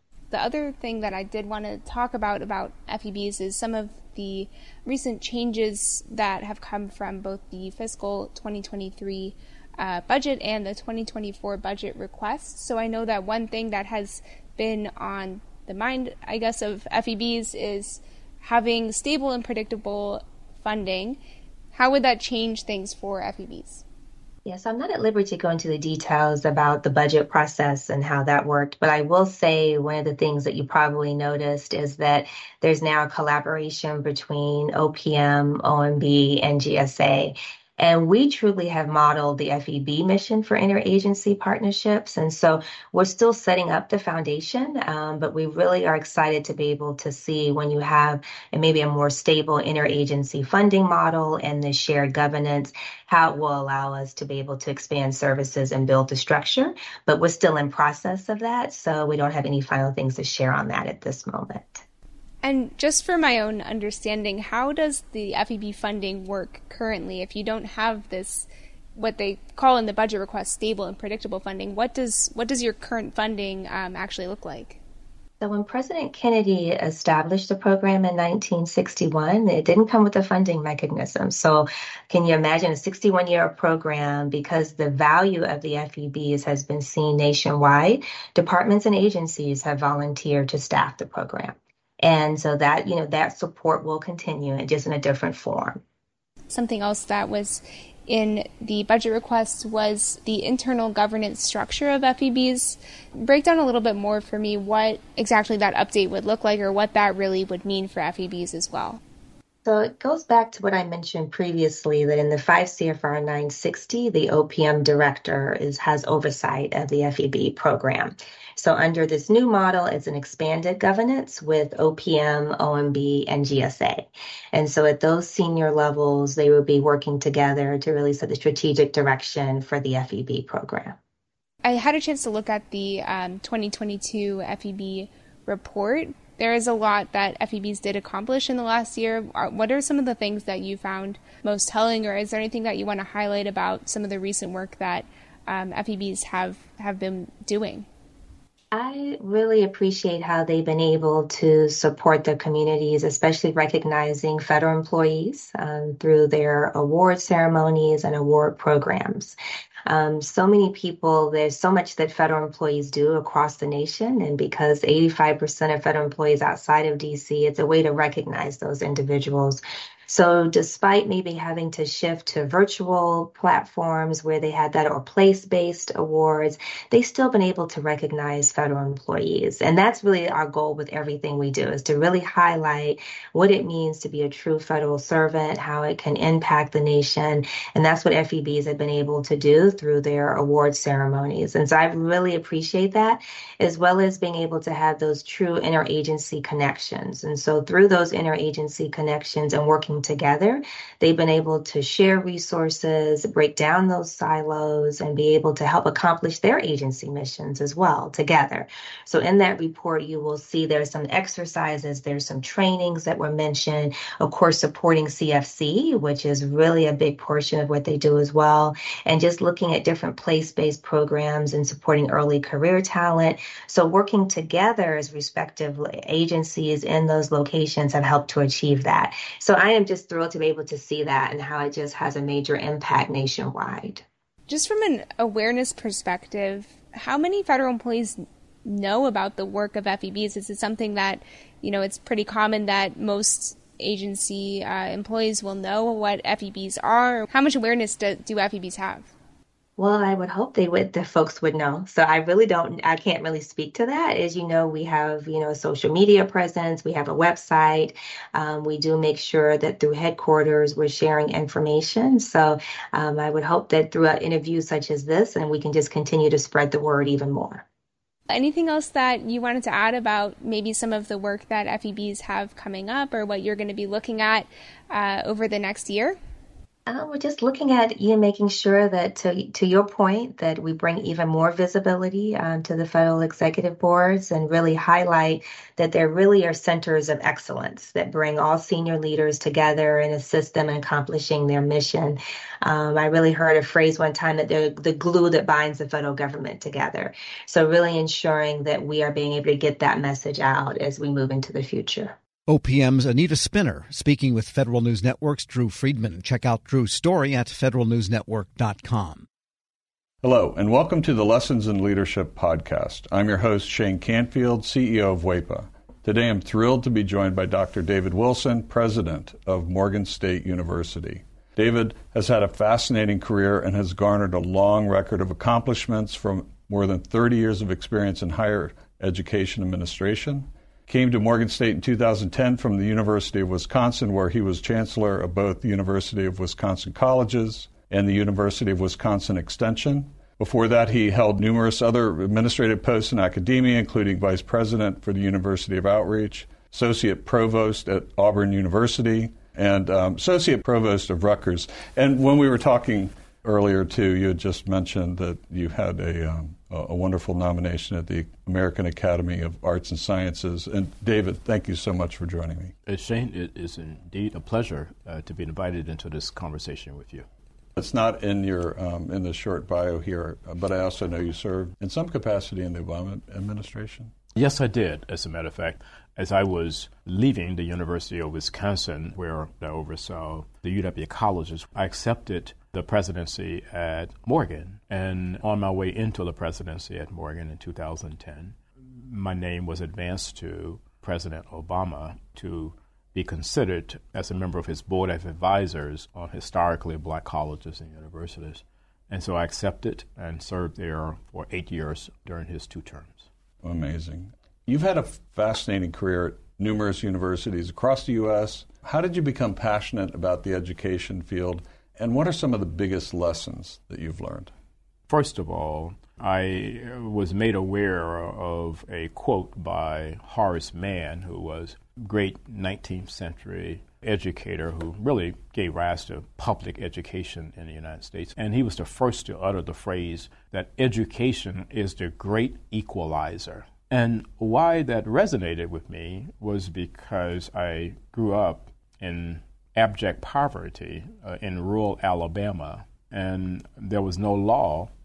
The other thing that I did want to talk about about FEBs is some of the recent changes that have come from both the fiscal 2023 uh, budget and the 2024 budget request. So I know that one thing that has been on the mind, I guess, of FEBs is having stable and predictable funding. How would that change things for FEBs? Yes, I'm not at liberty to go into the details about the budget process and how that worked, but I will say one of the things that you probably noticed is that there's now a collaboration between OPM, OMB, and GSA. And we truly have modeled the FEB mission for interagency partnerships. And so we're still setting up the foundation, um, but we really are excited to be able to see when you have maybe a more stable interagency funding model and the shared governance, how it will allow us to be able to expand services and build the structure. But we're still in process of that. So we don't have any final things to share on that at this moment. And just for my own understanding, how does the FEB funding work currently if you don't have this what they call in the budget request stable and predictable funding? What does what does your current funding um, actually look like? So when President Kennedy established the program in 1961, it didn't come with a funding mechanism. So can you imagine a 61 year program because the value of the FEBs has been seen nationwide? Departments and agencies have volunteered to staff the program. And so that, you know, that support will continue and just in a different form. Something else that was in the budget request was the internal governance structure of FEBs. Break down a little bit more for me what exactly that update would look like or what that really would mean for FEBs as well. So it goes back to what I mentioned previously that in the 5 CFR 960, the OPM director is has oversight of the FEB program. So under this new model, it's an expanded governance with OPM, OMB, and GSA. And so at those senior levels, they will be working together to really set the strategic direction for the FEB program. I had a chance to look at the um, 2022 FEB report there is a lot that FEBs did accomplish in the last year. What are some of the things that you found most telling, or is there anything that you want to highlight about some of the recent work that um, FEBs have, have been doing? I really appreciate how they've been able to support their communities, especially recognizing federal employees um, through their award ceremonies and award programs. Um, so many people, there's so much that federal employees do across the nation. And because 85% of federal employees outside of DC, it's a way to recognize those individuals so despite maybe having to shift to virtual platforms where they had that or place-based awards, they've still been able to recognize federal employees. And that's really our goal with everything we do is to really highlight what it means to be a true federal servant, how it can impact the nation. And that's what FEBs have been able to do through their award ceremonies. And so I really appreciate that, as well as being able to have those true interagency connections. And so through those interagency connections and working working together, they've been able to share resources, break down those silos, and be able to help accomplish their agency missions as well together. So in that report, you will see there's some exercises, there's some trainings that were mentioned, of course, supporting CFC, which is really a big portion of what they do as well, and just looking at different place-based programs and supporting early career talent. So working together as respective agencies in those locations have helped to achieve that. So I am just thrilled to be able to see that and how it just has a major impact nationwide. Just from an awareness perspective, how many federal employees know about the work of FEBs? Is it something that, you know, it's pretty common that most agency uh, employees will know what FEBs are? How much awareness do, do FEBs have? Well, I would hope they would, the folks would know. So I really don't, I can't really speak to that. As you know, we have, you know, social media presence, we have a website. Um, we do make sure that through headquarters, we're sharing information. So um, I would hope that through interviews such as this, and we can just continue to spread the word even more. Anything else that you wanted to add about maybe some of the work that FEBs have coming up or what you're going to be looking at uh, over the next year? Uh, we're just looking at you know, making sure that, to, to your point, that we bring even more visibility um, to the federal executive boards and really highlight that there really are centers of excellence that bring all senior leaders together and assist them in accomplishing their mission. Um, I really heard a phrase one time that they're the glue that binds the federal government together. So, really ensuring that we are being able to get that message out as we move into the future. OPM's Anita Spinner speaking with Federal News Network's Drew Friedman. Check out Drew's story at federalnewsnetwork.com. Hello, and welcome to the Lessons in Leadership podcast. I'm your host, Shane Canfield, CEO of WEPA. Today I'm thrilled to be joined by Dr. David Wilson, president of Morgan State University. David has had a fascinating career and has garnered a long record of accomplishments from more than 30 years of experience in higher education administration Came to Morgan State in 2010 from the University of Wisconsin, where he was chancellor of both the University of Wisconsin Colleges and the University of Wisconsin Extension. Before that, he held numerous other administrative posts in academia, including vice president for the University of Outreach, associate provost at Auburn University, and um, associate provost of Rutgers. And when we were talking earlier, too, you had just mentioned that you had a um, a wonderful nomination at the American Academy of Arts and Sciences. And David, thank you so much for joining me. Uh, Shane, it is indeed a pleasure uh, to be invited into this conversation with you. It's not in your um, in the short bio here, but I also know you served in some capacity in the Obama administration. Yes, I did. As a matter of fact, as I was leaving the University of Wisconsin, where I oversaw the UW colleges, I accepted the presidency at Morgan. And on my way into the presidency at Morgan in 2010, my name was advanced to President Obama to be considered as a member of his board of advisors on historically black colleges and universities. And so I accepted and served there for eight years during his two terms. Amazing. You've had a fascinating career at numerous universities across the U.S. How did you become passionate about the education field? And what are some of the biggest lessons that you've learned? First of all, I was made aware of a quote by Horace Mann, who was a great 19th century educator who really gave rise to public education in the United States. And he was the first to utter the phrase that education is the great equalizer. And why that resonated with me was because I grew up in abject poverty uh, in rural Alabama, and there was no law